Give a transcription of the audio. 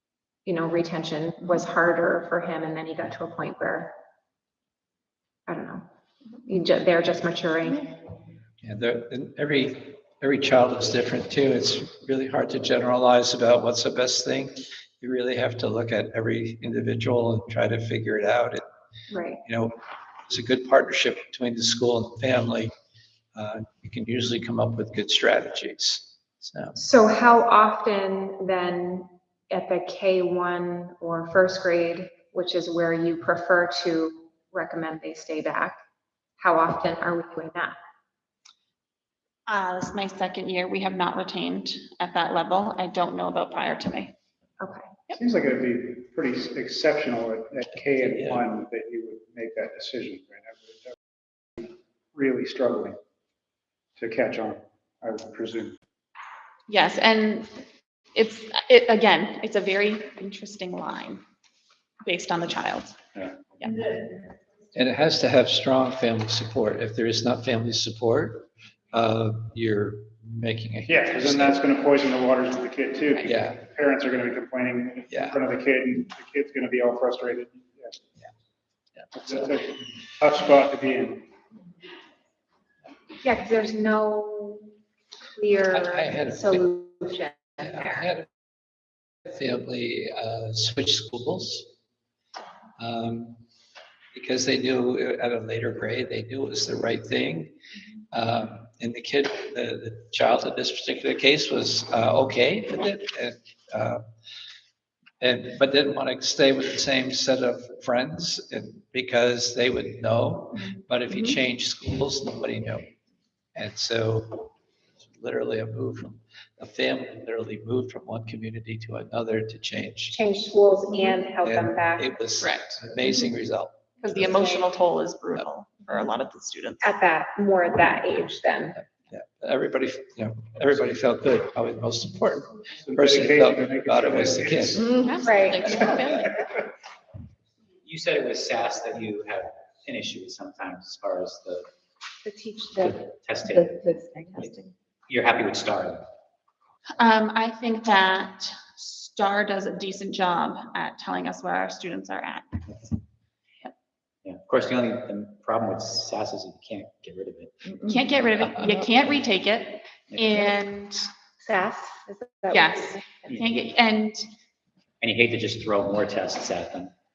you know, retention was harder for him, and then he got to a point where, I don't know, you ju- they're just maturing. Yeah, there, and every, every child is different too. It's really hard to generalize about what's the best thing. You really have to look at every individual and try to figure it out. It- Right, You know, it's a good partnership between the school and family. Uh, You can usually come up with good strategies. So, so how often then at the K one or first grade, which is where you prefer to recommend they stay back? How often are we doing that? Uh, this is my second year. We have not retained at that level. I don't know about prior to me. Okay, Seems like it'd be pretty exceptional at- at K and Yeah. one that you would make that decision. right? I would- I would be Really struggling to catch on, I would presume. Yes, and it's, it, again, it's a very interesting line based on the child. and it has to have strong family support. If there is not family support, uh, you're making a. huge Yeah, because then that's going to poison the waters with the kid too. mistake. because Yeah, the Parents are going to be complaining in yeah. front of the kid and the kid's going to be all frustrated. Yeah. yeah. That's a tough spot to be in. yeah, because there's no I- I clear had a- solution I there. had a Family uh, switch schools. um, Because they knew at a later grade, they knew it was the right thing. Um, And the kid, the the child in this particular case was uh, okay with it. and, uh, And, but didn't want to stay with the same set of friends and because they would know. But if you Mm-hmm. Mhm. change schools, nobody knew. And so literally a move from a family literally moved from one community to another to change. change schools and help them And back Mm-hmm. It was Correct. an amazing result. Because the emotional toll is brutal for a lot of the students. at that, more at that age then. Everybody, you know, everybody felt good. Probably the most important. Some Person dedication felt to make about it was the success. kid. Mm-hmm. Right. Absolutely. You said it was SAS that you have an issue with sometimes as far as the To teach the testing. The, the snake testing. You're happy with STAR? Um, I think that STAR does a decent job at telling us where our students are at. Yeah. Of course, the only the problem with SAS is you can't get rid of it. Can't get rid of it. You can't retake it. And SAS? is that what Yes. it is? can't get, and And you hate to just throw more tests at them.